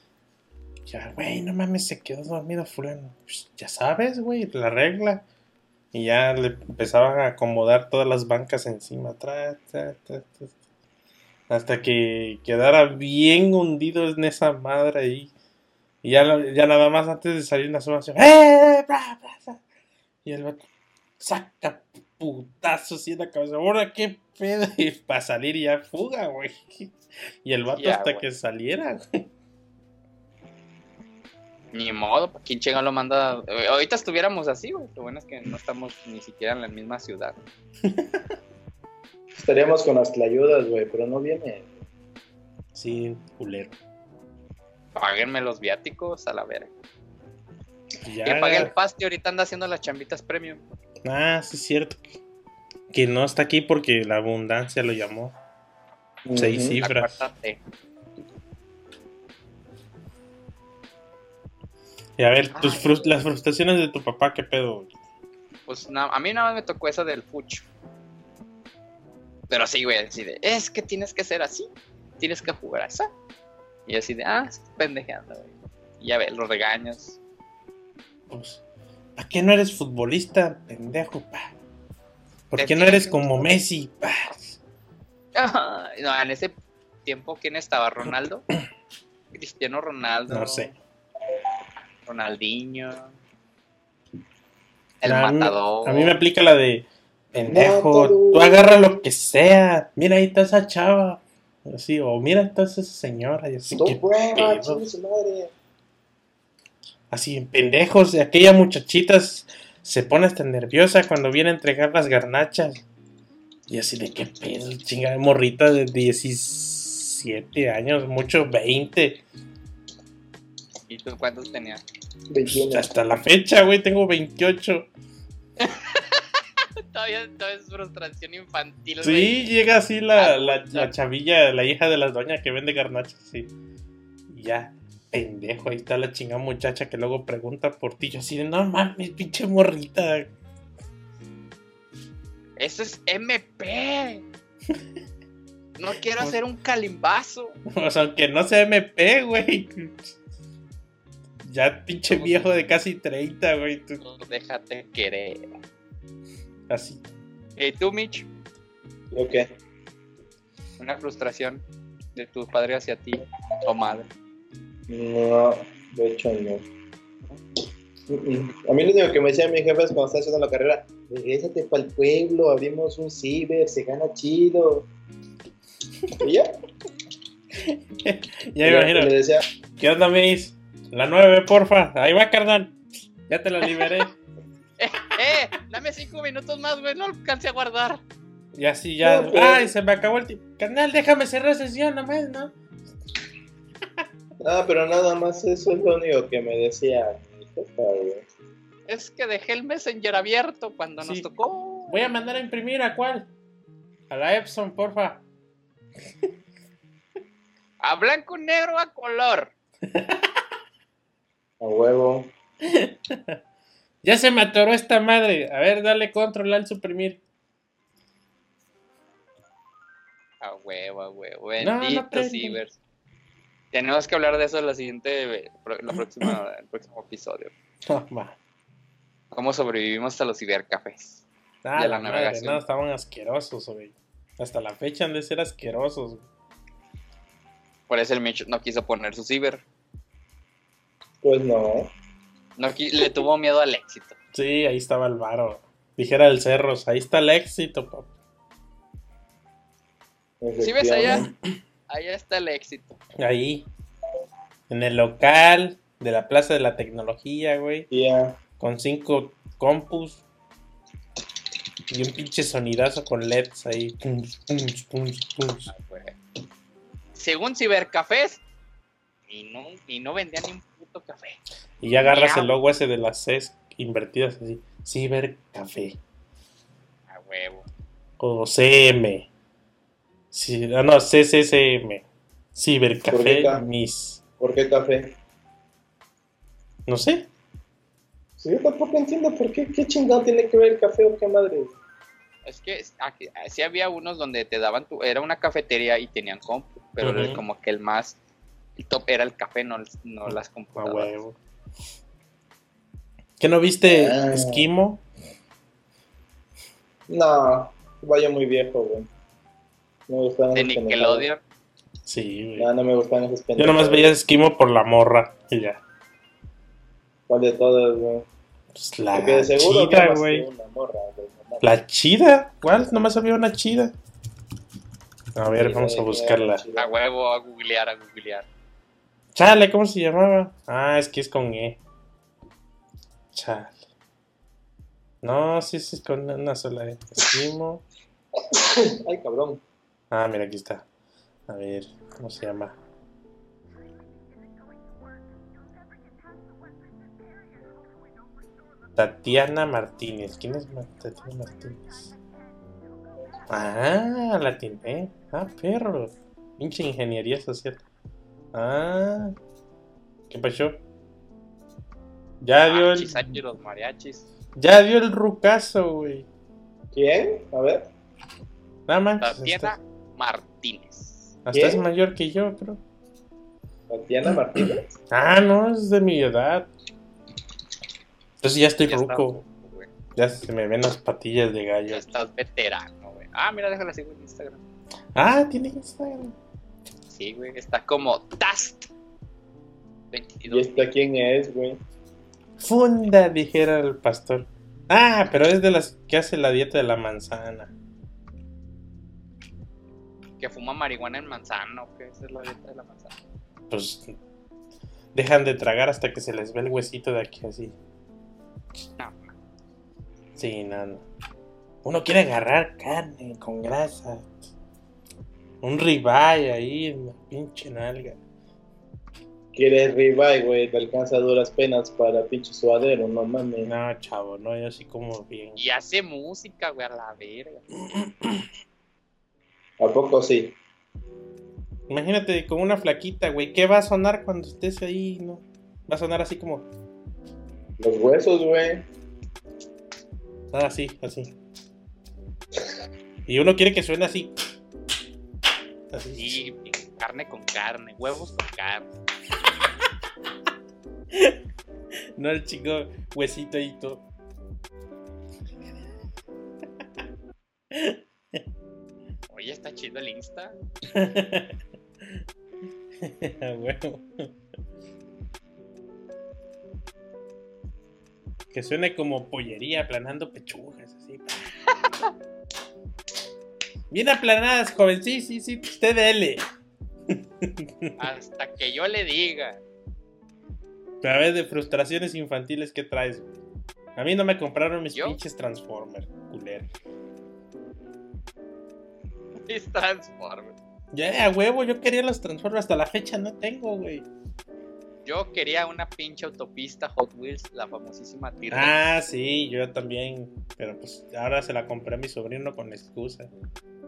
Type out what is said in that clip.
Ya, güey, no mames, se quedó dormido fulano. Pues, ya sabes, güey, la regla. Y ya le empezaban a acomodar todas las bancas encima, tra, tra, tra, tra, tra. hasta que quedara bien hundido en esa madre ahí. Y ya, lo- ya nada más antes de salir una asoma, así, ¡eh! Bla, bla, bla! Y el vato saca putazos y en la cabeza, ¡ahora qué pedo! Y para salir ya fuga, güey. Y el vato Ya, hasta güey. que saliera, güey. Ni modo, pues, ¿quién llega lo manda? Eh, Ahorita estuviéramos así, güey. Lo bueno es que no estamos ni siquiera en la misma ciudad. Estaríamos con las clayudas, güey, pero no viene. Sí, culero. Páguenme los viáticos a la verga. Pues Ya. Que pague el paste, ahorita anda haciendo las chambitas premium. Ah, sí es cierto. Que no está aquí porque la abundancia lo llamó. Seis Ujú. La cifras. cuarta T. Y a ver, tus Ay. frus- las frustraciones de tu papá, qué pedo. güey? Pues na- a mí nada más me tocó esa del fucho. Pero sí, güey, así de, es que tienes que ser así, tienes que jugar así. Y así de, ah, estás pendejeando, güey. Y ya ve, los regaños. Pues, ¿Para qué no eres futbolista, pendejo? Pa? ¿Por Te qué no tiene- eres como Messi? Pa? no, en ese tiempo, ¿quién estaba? ¿Ronaldo? Cristiano Ronaldo. No sé. Ronaldinho. El A mí- matador. A mí me aplica la de pendejo, Mátalo. tú agarra lo que sea. Mira, ahí está esa chava. Así, o mira, ahí está esa señora. Y así, No, qué güey, pedo. chingue su madre. Así, pendejos. Y aquella muchachita s- se pone hasta nerviosa cuando viene a entregar las garnachas. Y así, de qué pedo, chingada morrita de 17 años, mucho 20. ¿Y tú cuántos tenías? Veintiuno. Pues, Hasta la fecha, güey, tengo 28. Todavía, todavía es frustración infantil, güey. Sí, llega así la, la, la chavilla, la hija de las doñas que vende garnachas, sí. Y Ya, pendejo, ahí está la chingada muchacha que luego pregunta por ti. Yo así de, no mames, pinche morrita. Eso es MP. No quiero hacer un calimbazo. O sea, aunque no sea MP, güey. Ya pinche viejo de casi 30, güey. tú- Déjate querer. Así. ¿Y tú, Mitch? Ok. Una frustración de tu padre hacia ti o madre. No, de hecho no. Mm, mm. A mí lo único que me decía mi jefe es cuando estaba haciendo la carrera, regrésate para el pueblo, abrimos un ciber, se gana chido. ¿Y ya? Ya Y me imagino. Le decía, ¿Qué onda, Miss? La 9, porfa. Ahí va, carnal. Ya te la liberé. ¡Eh! Dame cinco minutos más, güey. No alcancé a guardar. Y así ya. No, güey. Ay, se me acabó el tiempo. Carnal, déjame cerrar sesión nomás, ¿no? ah, pero nada más eso es lo único que me decía mi jefa, güey. Es que dejé el Messenger abierto cuando Sí. nos tocó. Voy a mandar a imprimir a cuál? A la Epson, porfa. A blanco, negro, a color. A huevo. Ya se me atoró esta madre. A ver, dale control al suprimir. A huevo, a huevo. No, no, Bendito pero- Cibers. Tenemos que hablar de eso en la siguiente, eh, pro- la próxima, el próximo episodio. No, ma. ¿Cómo sobrevivimos a los cibercafés? Ah, Y a la la madre, navegación. no, estaban asquerosos, güey. Hasta la fecha han de ser asquerosos. güey. Por eso el Mitch no quiso poner su ciber. Pues no. No qui- le tuvo miedo al éxito. Sí, ahí estaba el varo. Dijera el Cerros, ahí está el éxito, papá. ¿Sí ves allá? efectivamente. Allá está el éxito. Ahí. En el local de la Plaza de la Tecnología, güey. Ya. Con cinco compus. Y un pinche sonidazo con LEDs ahí. Pum, pum, pum, pum. Ah, güey. Según cibercafés, y no, y no vendían ni un puto café. Y ya agarras Miau. el logo ese de las Cs invertidas así. Cibercafé. A huevo. O CM. Sí, ah, no, CCCM. Cibercafé Correcta. Miss. ¿Por qué café? No sé. Sí, yo tampoco entiendo por qué, qué chingado tiene que ver el café o qué madre. Es que es- aquí- sí había unos donde te daban tu. Era una cafetería y tenían compu, pero Ujú. como que el más. El top era el café, no, no las Ah, A computadoras. huevo. ¿Qué no viste Ah. Esquimo? No, vaya muy viejo, güey. No me gustan De esos pendejadas. Nickelodeon. Sí, güey. No, Ah, no me gustan esos pendejadas. Yo nomás veía Esquimo por la morra. Y ya. ¿Cuál de todas, güey? Pues la Porque de seguro había chida, más que güey. una morra, güey. no mames. La chida. ¿Cuál? Nomás había una chida. A ver, Sí, vamos a güey, buscarla. chida. A huevo, a googlear, a googlear. Chale, ¿cómo se llamaba? Ah, es que es con E. Chale. No, sí, sí, es con una sola E. Esquimo. Ay, cabrón. Ah, mira, aquí está. A ver, ¿cómo se llama? Tatiana Martínez. ¿Quién es Ma- Tatiana Martínez? Ah, la tiene. Ah, perro. Pinche ingeniería social. Ah. ¿Qué pasó? Ya dio el, Mariachis, H, los mariachis. ya dio el rucazo, güey. ¿Quién? A ver. Nada más. Tatiana Hasta, Martínez. hasta ¿Quién? es mayor que yo, creo. Tatiana Martínez. Ah, no, es de mi edad. Entonces ya estoy Ya está, ruco. güey. Ya se me ven las patillas de gallo. Ya estás veterano, güey. Ah, mira, déjala seguir en Instagram. Ah, tiene Instagram. Sí, güey, está como Tast. ¿Y 22. esta quién es, güey? Funda, dijera el pastor. Ah, pero es de las que hace la dieta de la manzana. Que fuma marihuana en manzano, que esa es la dieta de la manzana. Pues dejan de tragar hasta que se les ve el huesito de aquí así. No. Sí, no, no. Uno quiere agarrar carne con grasa. Un ribeye ahí en la pinche nalga. ¿Quieres ribeye, güey? Te alcanza a duras penas para pinche suadero, no mames. No, chavo, no, yo sí como bien. Y hace música, güey, a la verga. ¿A poco sí? Imagínate con una flaquita, güey. ¿Qué va a sonar cuando estés ahí? No. Va a sonar así como. Los huesos, güey. Ah, así, así. Y uno quiere que suene así. Así. Sí, carne con carne, huevos con carne. No el chico huesito y todo. Oye, está chido el Insta. Ah, huevo. Que suene como pollería aplanando pechugas, así. Bien aplanadas, joven. Sí, sí, sí. Usted dele. Hasta que yo le diga. Pero a ver, de frustraciones infantiles que traes, güey? A mí no me compraron mis ¿Yo? pinches Transformers, culero. Es Transformer. Ya, a huevo, yo quería los Transformers. Hasta la fecha no tengo, güey. Yo quería una pinche autopista Hot Wheels, la famosísima tira. Ah, sí, yo también. Pero pues ahora se la compré a mi sobrino con excusa.